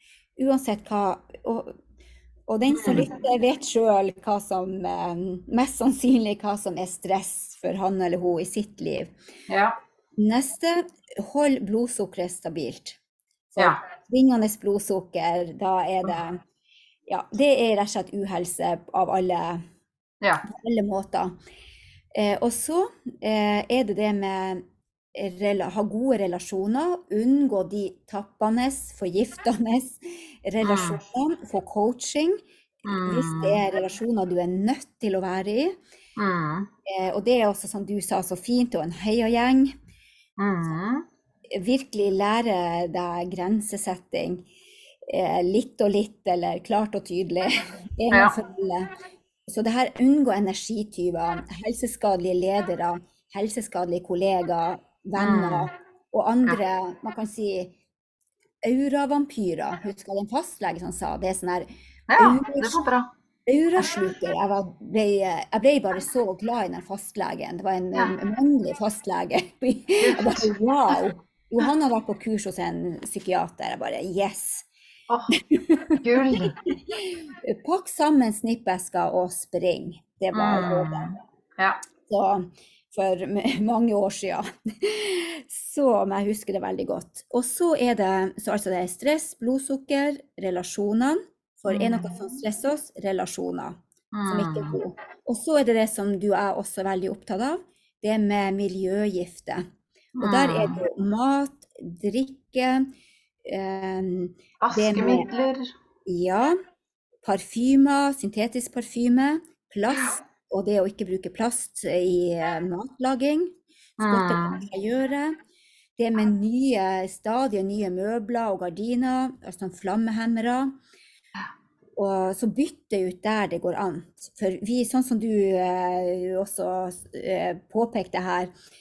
uansett hva Og, og den som lytter, vet sjøl hva som eh, Mest sannsynlig hva som er stress for han eller hun i sitt liv. Ja. Neste, hold blodsukkeret stabilt. Så Ja. svingende blodsukker, da er det Ja, det er rett og slett uhelse av alle, ja. alle måter. Eh, og så eh, er det det med ha gode relasjoner, unngå de tappende, forgiftende relasjonene, få coaching. Hvis det er relasjoner du er nødt til å være i. Mm. Eh, og det er også, som du sa så fint, og en heiagjeng. Mm. virkelig lære deg grensesetting. Eh, litt og litt, eller klart og tydelig. Ja. Så det her unngå energityver, helseskadelige ledere, helseskadelige kollegaer, venner og andre, man kan si auravampyrer. Husker jeg en fastlege som sa det er sånn her Ja, det går bra. aurasluker. Jeg, var, ble, jeg ble bare så glad i den fastlegen. Det var en, Ja. en mannlig fastlege. Jeg bare, wow! Jo, han har vært på kurs hos en psykiater. Jeg bare yes! Åh, gull. Pakk sammen snippesker og spring. Det var rådet. Mm. Ja. Så for mange år siden. Så men jeg husker det veldig godt. Og så er det, så altså det er stress, blodsukker, relasjonene. For er noe som stresser oss? Relasjoner. som ikke er gode. god. Og så er det det som du er også veldig opptatt av, det med miljøgifter. Og der er det mat, drikke, eh, Askemidler. ja, parfymer, syntetisk parfyme, plast, og det å ikke bruke plast i eh, matlaging. Det kan gjøre. Det med nye, stadig nye møbler og gardiner, altså sånn flammehemmere. Og så bytte ut der det går an. For vi, sånn som du eh, også eh, påpekte her